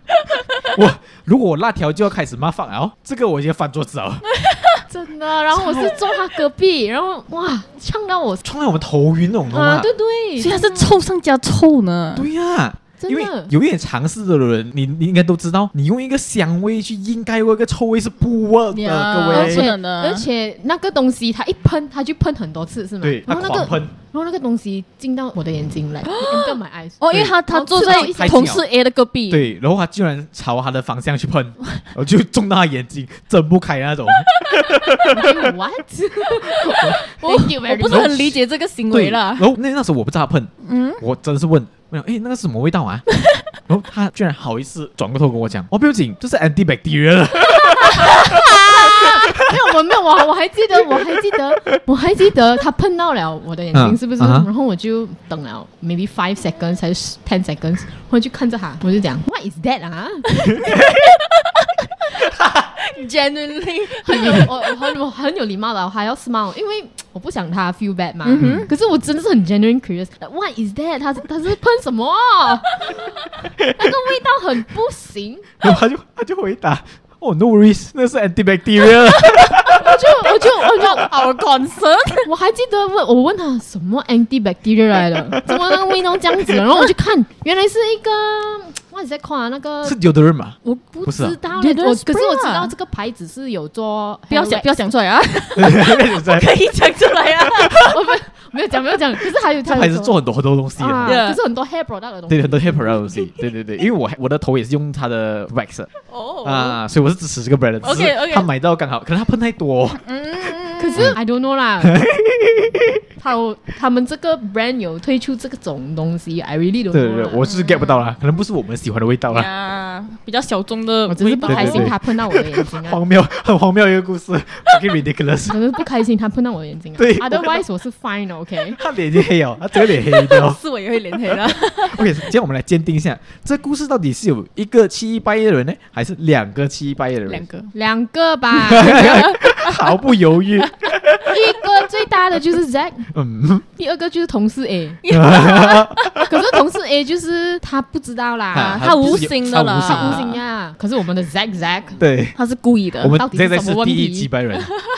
我如果我辣条就要开始骂饭了，哦这个我已经翻桌子了，真的，然后我是坐他隔壁，然后哇，呛到我冲到我们头晕那种的啊！嘛。对对，所以他是臭上加臭呢。对呀、真因的为有一点常识的人，你你应该都知道，你用一个香味去应该过一个臭味是不 work 的呀啊各而位。不且能的而且那个东西它一喷，它就喷很多次，是吗？对，他啊然后那个狂喷，然后那个东西进到我的眼睛 来，into my eyes。哦，因为他他坐在对太近了同事 A 的隔壁，啊对，然后他居然朝他的方向去 喷，我就中到他眼睛，睁不开那种。 Okay, what？Thank you 我 very 不 much。是很理解这个行为啦然。后那那时候我不知道他喷，嗯，我真的是问，我想哎那个是什么味道啊？然后他居然好意思转过头跟我讲，哦不要紧，这是 antibacterial， 没有，我没有，我我还记得，我还记得，我还记得他碰到了我的眼睛，嗯是不是？嗯哼然后我就等了 maybe five seconds 还是 ten seconds，我就看着他，我就讲 What is that 啊？ Genuinely，很有我我很我很有礼貌的，我还要 smile，因为我不想他 feel bad 嘛。嗯可是我真的是很 genuine curious，like, what is that？他是他是喷 什么？那个味道很不行，然后他就他就回答，哦 no worries，那是 antibacterial，我就 我就我就 our concern，我还记得问我问他什么 antibacterial 来的，怎么那个味道这样子？然后我去看，原来是一个 what is that called？啊那个是有的人嘛，我不不是啊知道嘞， Deodorant 我可是我 spray 啊知道这个牌子是有做不 hair wax，要讲不要讲 出来啊，对， 可以讲出来啊。 我没有没有讲没有讲，可是还有这还是做很多很多东西啊，的。 Yeah 就是很多 hair product 的东西。对很多 hip hop 的东西，对对对，因为我我的头也是用他的 wax 的哦，啊，所以我是支持这个 brand 的。只是 OK，OK 他买到刚好，可能他喷太多，可是嗯 I don't know 啦，他有他们这个 brand 有推出这个种东西，I really don't 对 know 对对，啦我是 get 不到啦，可能不是我们喜欢的味道啦。呀，比较小众的我只是不对开对心对他碰到我的眼睛 啊，荒谬，很荒谬一个故事，fucking ridiculous。我是不开心他碰到我的眼睛啊。对，otherwise 我是 fine 的 OK。他脸已经黑哦，他 整个脸黑掉。思维也会连黑啦。 OK，今天我们来鉴定一下，这故事到底是有一个七一八一的人呢，还是两个七一八一的人？两个，两个吧， 毫不犹豫，一个最大的就是 Zack，嗯，第二个就是同事 A。可是同事 A 就是他不知道啦，他无心的啦他他无啊无心心啊。可是我们的 Zack Zack，对，呃他是故意的我。们到底现是在什是么问第题一击败人